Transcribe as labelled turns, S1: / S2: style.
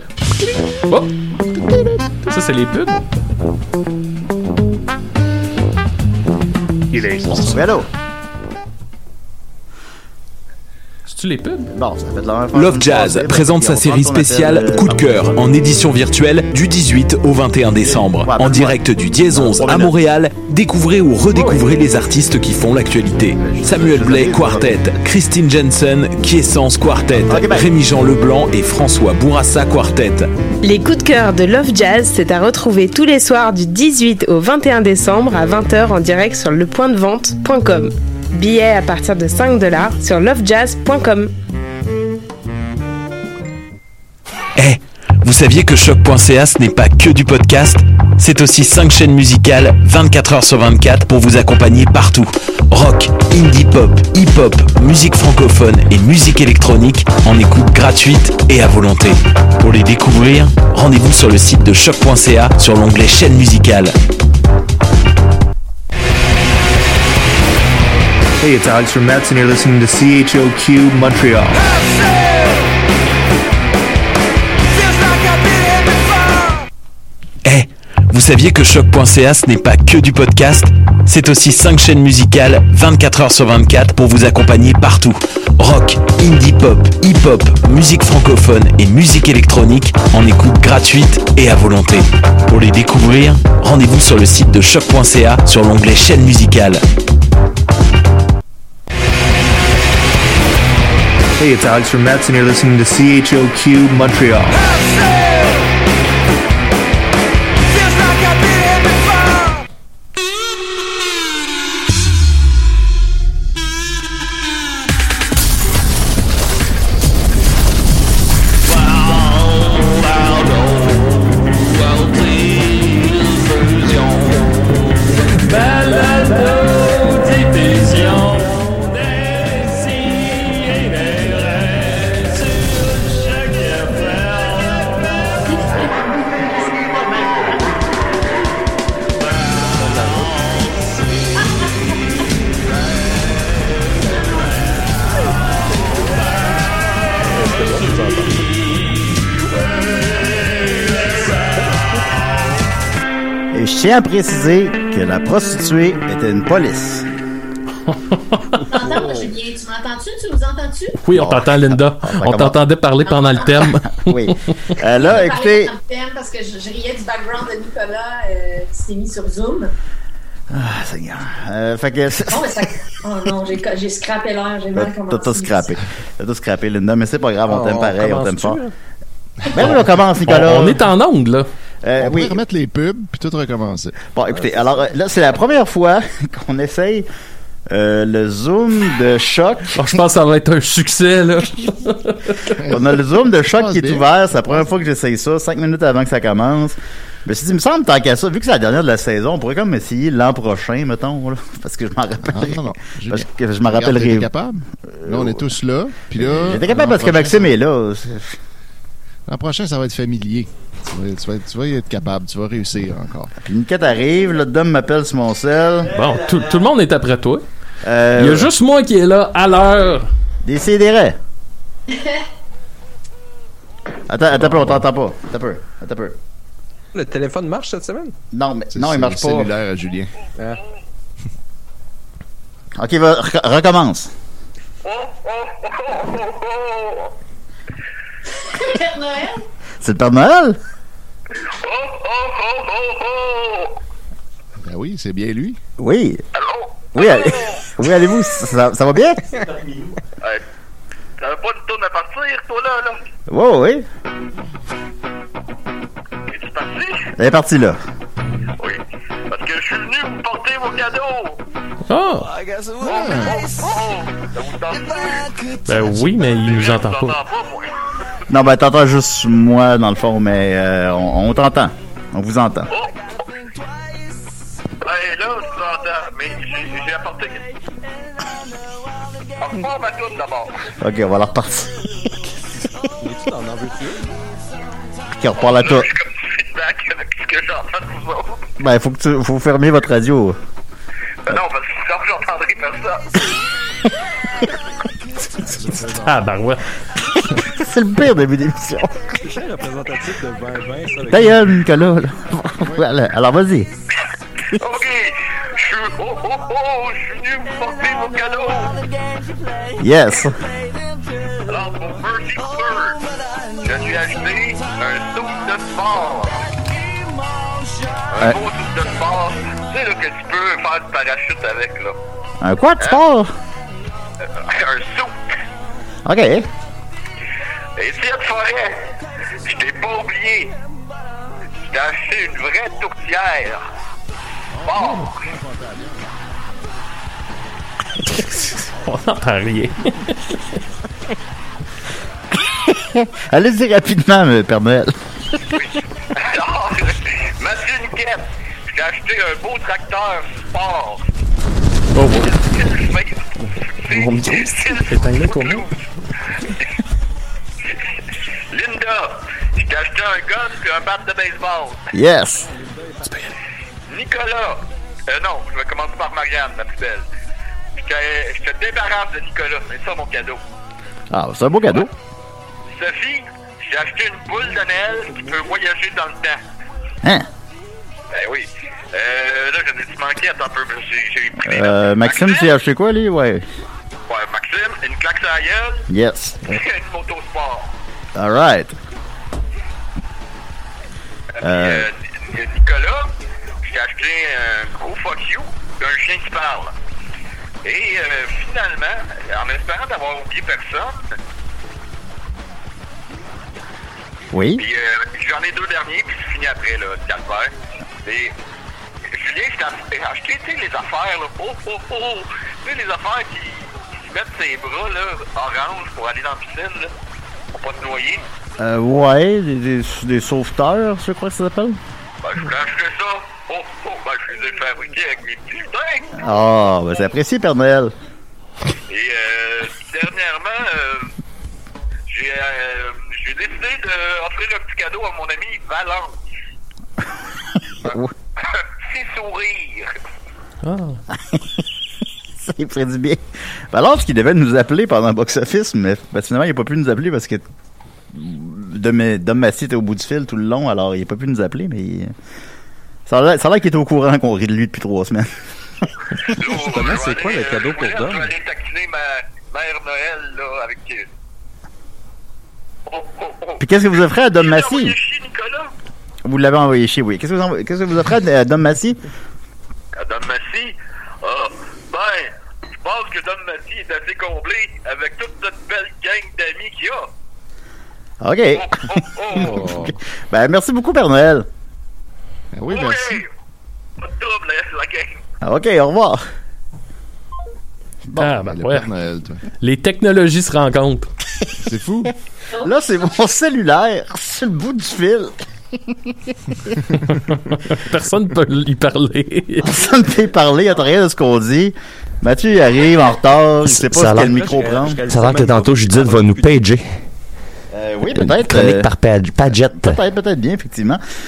S1: Oh! Ça, c'est les pubs.
S2: Il est
S3: Hello.
S1: C'est-tu les pubs?
S3: Bon, ça fait de la
S4: Love Jazz présente sa série spéciale
S3: Ah,
S4: Coup de cœur en édition virtuelle du 18 au 21 décembre. En direct du Dièse 11 à Montréal, découvrez ou redécouvrez les artistes qui font l'actualité. Samuel Blais Quartet, Christine Jensen, Kiescence Quartet, Rémi-Jean Leblanc et François Bourassa Quartet.
S5: Les coups de cœur de Love Jazz, c'est à retrouver tous les soirs du 18 au 21 décembre à 20h en direct sur lepointdevente.com. Billets à partir de 5 dollars sur lovejazz.com.
S4: Eh, vous saviez que choc.ca ce n'est pas que du podcast C'est aussi 5 chaînes musicales 24 heures sur 24 pour vous accompagner partout. Rock, indie pop, hip-hop, musique francophone et musique électronique en écoute gratuite et à volonté. Pour les découvrir, rendez-vous sur le site de choc.ca sur l'onglet chaîne musicale.
S2: Hey, it's Alex from Metz, and you're listening to CHOQ Montreal.
S4: Eh, vous saviez que choc.ca ce n'est pas que du podcast C'est aussi 5 chaînes musicales 24 heures sur 24 pour vous accompagner partout. Rock, indie pop, hip-hop, musique francophone et musique électronique en écoute gratuite et à volonté. Pour les découvrir, rendez-vous sur le site de choc.ca sur l'onglet chaîne musicale.
S2: Hey, it's Alex from Metz, and you're listening to CHOQ Montreal.
S3: Et je tiens à préciser que la prostituée était une police. Oh.
S6: T'entends, Julien, tu m'entends-tu? Tu nous entends-tu?
S1: Oui,
S3: Ah.
S1: on t'entend, Linda. On
S3: comment-
S1: t'entendait parler pendant le thème.
S3: Oui. Euh, là, écoutez,
S6: Je parlais parce que je, je riais du background de Nicolas euh, qui s'est mis sur Zoom.
S3: ah, Seigneur. Euh, fait que
S6: Bon, ben, ça... Oh non, j'ai j'ai scrappé l'air, j'ai mal
S3: T'as
S6: commencé.
S3: tout scrappé. T'as tout scrappé, Linda, mais c'est pas grave,
S1: Ah,
S3: on t'aime
S7: on
S3: pareil, on t'aime
S1: commence-tu,
S3: fort.
S1: là?
S3: Ben oui, on commence, Nicolas.
S1: On, on est en onde, là.
S3: Euh,
S7: On
S3: oui.
S7: pourrait remettre les pubs, puis tout recommencer.
S3: Bon, écoutez, alors euh, là, c'est la première fois qu'on essaye euh, le zoom de choc.
S1: Oh, je pense que ça va être un succès, là.
S3: On a le zoom de choc qui est
S7: Bien.
S3: ouvert. C'est la première fois que j'essaye ça, cinq minutes avant que ça commence. Mais si tu me semble, tant qu'à ça, vu que c'est la dernière de la saison, on pourrait comme essayer l'an prochain, mettons, là, parce que je m'en
S7: Ah,
S3: rappellerai.
S7: non, non.
S3: parce
S7: Julien,
S3: que je m'en
S7: regarde,
S3: rappellerai. Euh,
S7: t'étais capable? Là, on est tous là. Puis là.
S3: J'étais capable parce que
S7: l'an prochain,
S3: Maxime est là.
S7: L'an prochain, ça va être familier. Tu vas, tu vas- tu vas y être capable, tu vas réussir encore.
S3: Puis Niquette arrive, là, Dom m'appelle sur mon sel.
S1: Bon, tout, tout le monde est après toi.
S3: Euh,
S1: Il y a juste moi qui est là, à l'heure.
S3: Décidérez. Attends, attends un peu, on t'entend pas. Attends un peu, attends un peu.
S8: Le téléphone marche cette semaine? Ah.
S3: Non, mais,
S7: C'est-
S3: non,
S7: c'est
S3: il marche
S7: le
S3: pas.
S7: cellulaire à Julien.
S3: Ok, va, rec- recommence.
S6: Père Noël?
S3: C'est le Père Noël?
S7: Ben oui, c'est bien lui.
S3: Oui. Oui, allez, oui, allez-vous, ça, ça va bien?
S9: T'avais pas de tourne à partir, toi, là, là?
S3: Oui, oui.
S9: Es-tu parti?
S3: Elle est partie là.
S9: Oui. Parce que je suis venu vous porter vos cadeaux!
S1: Oh!
S7: Ah.
S9: Oh! Ça vous tente pas?
S1: Ben oui, mais il nous entend
S9: Je vous
S1: pas.
S9: entends pas, moi.
S3: Non, ben t'entends juste moi dans le fond, mais euh, on, on t'entend. On vous entend.
S9: Oh! Hey, là, je vous entends, mais j'ai j'ai apporté... On repart ma tourne, d'abord.
S3: Ok, on va la repartir.
S8: Tu t'en en veux-tu?
S3: Ok, on repart la
S9: Là,
S3: tour.
S9: je suis comme feedback avec ce que j'entends de vous autres.
S3: Ben, faut que tu, faut fermer votre radio.
S9: Ben non, parce que sinon, j'entendrai personne.
S1: Ah, barouette.
S3: C'est le pire début d'émission.
S8: C'est très représentatif de 2020, ça.
S3: Ta gueule, Nicolas. là. Voilà. Alors, vas-y.
S9: Ok, je suis. Oh oh oh, je suis venu vous porter vos cadeaux.
S3: Yes.
S9: Alors, pour Bertie Bird, je lui ai acheté un soupe de sport. Un
S3: Ouais.
S9: beau soupe de sport. Tu sais, là, que tu peux faire du parachute avec, là.
S3: Un quoi, tu parles?
S9: un soupe.
S3: OK.
S9: Et cette forêt, je t'ai pas oublié. Je t'ai acheté une vraie tourtière. Bon,
S1: On n'entend rien.
S3: Allez-y rapidement, me Père Noël.
S9: alors, Mathieu Niquette, je t'ai acheté un beau tracteur sport.
S1: Oh,
S9: Style Schmitt.
S1: mon Dieu,
S9: Style
S1: éteins-le ton micro.
S9: Linda, je t'ai acheté un gun puis un bat de baseball.
S3: Yes.
S9: Nicolas, euh, non, je vais commencer par Marianne, ma plus belle. Je te- je te débarrasse de Nicolas, c'est ça mon cadeau.
S3: Ah, c'est un beau cadeau.
S9: Sophie, j'ai acheté une boule de Noël qui peut voyager dans le temps.
S3: Hein?
S9: Ben oui. Euh, là, j'en ai dit manqué, attends un peu, mais j'ai- j'ai pris.
S3: Euh, Maxime, tu as acheté quoi, lui? Ouais.
S9: Ouais, Maxime, une claque sur la gueule,
S3: Yes.
S9: une moto sport.
S3: All right. Euh,
S9: Euh, Ni- Nicolas, j'ai acheté un gros fuck you d'un chien qui parle. Et euh, finalement, en espérant d'avoir oublié personne,
S3: oui.
S9: Puis euh, j'en ai deux derniers, puis je finis après, là, c'est calvaire. Et Julien, je t'ai acheté, tu sais, les affaires, là, oh, oh, oh, tu sais, les affaires qui, qui se mettent ses bras, là, orange pour aller dans la piscine, là, pour pas te noyer.
S3: Euh, ouais, des, des, des sauveteurs, je crois que ça s'appelle.
S9: Ben, je voulais acheter ça. Oh, oh, ben, je les ai fabriqués avec mes petits dents.
S3: Ah, ben c'est apprécié, Père Noël.
S9: Et euh, dernièrement, euh, j'ai euh, j'ai décidé d'offrir un petit cadeau à mon ami Valence.
S3: Ouais.
S9: Un petit sourire.
S3: Ah. C'est près du bien. Ben alors, ce qu'il devait nous appeler pendant le box-office, mais ben, finalement, il n'a pas pu nous appeler parce que Dom, Dom Massy était au bout du fil tout le long, alors il n'a pas pu nous appeler, mais il- ça a l'air ça a l'air qu'il était au courant qu'on rit de lui depuis trois semaines.
S9: Justement,
S8: c'est quoi le cadeau pour Dom?
S9: Je vais aller taquiner ma mère Noël, là, avec... euh, Oh, oh, oh.
S3: Puis qu'est-ce que vous offrez à Dom
S9: Tu l'as envoyé
S3: Massy?
S9: chier, Nicolas?
S3: Vous l'avez envoyé chez oui. Qu'est-ce que vous, envoyez- qu'est-ce que vous offrez à à Dom Massy?
S9: À Dom Massy? Ah, ben, je pense que Dom Massy est assez comblé avec toute cette belle gang d'amis qu'il a.
S3: OK.
S9: Oh, oh, oh.
S3: Ben, merci beaucoup, Père Noël.
S7: Ben oui,
S9: OK.
S7: merci.
S9: Pas de trouble, hein, la- la gang.
S3: OK, au revoir.
S1: Ah, ben,
S7: le
S1: ouais.
S7: Père Noël, toi.
S1: Les technologies se rencontrent.
S7: C'est fou.
S3: Là, c'est mon cellulaire sur le bout du fil.
S1: Personne peut y parler.
S3: Personne ne peut y parler, il entend rien de ce qu'on dit. Mathieu, il arrive en retard, je sais
S10: Ça a
S3: pas quel
S10: l'air-
S3: micro prendre.
S10: Ça a l'air que tantôt, Judith va nous pager.
S3: Euh, oui,
S10: Une
S3: peut-être.
S10: chronique
S3: euh,
S10: par page, Pagette.
S3: Peut-être, peut-être bien, effectivement.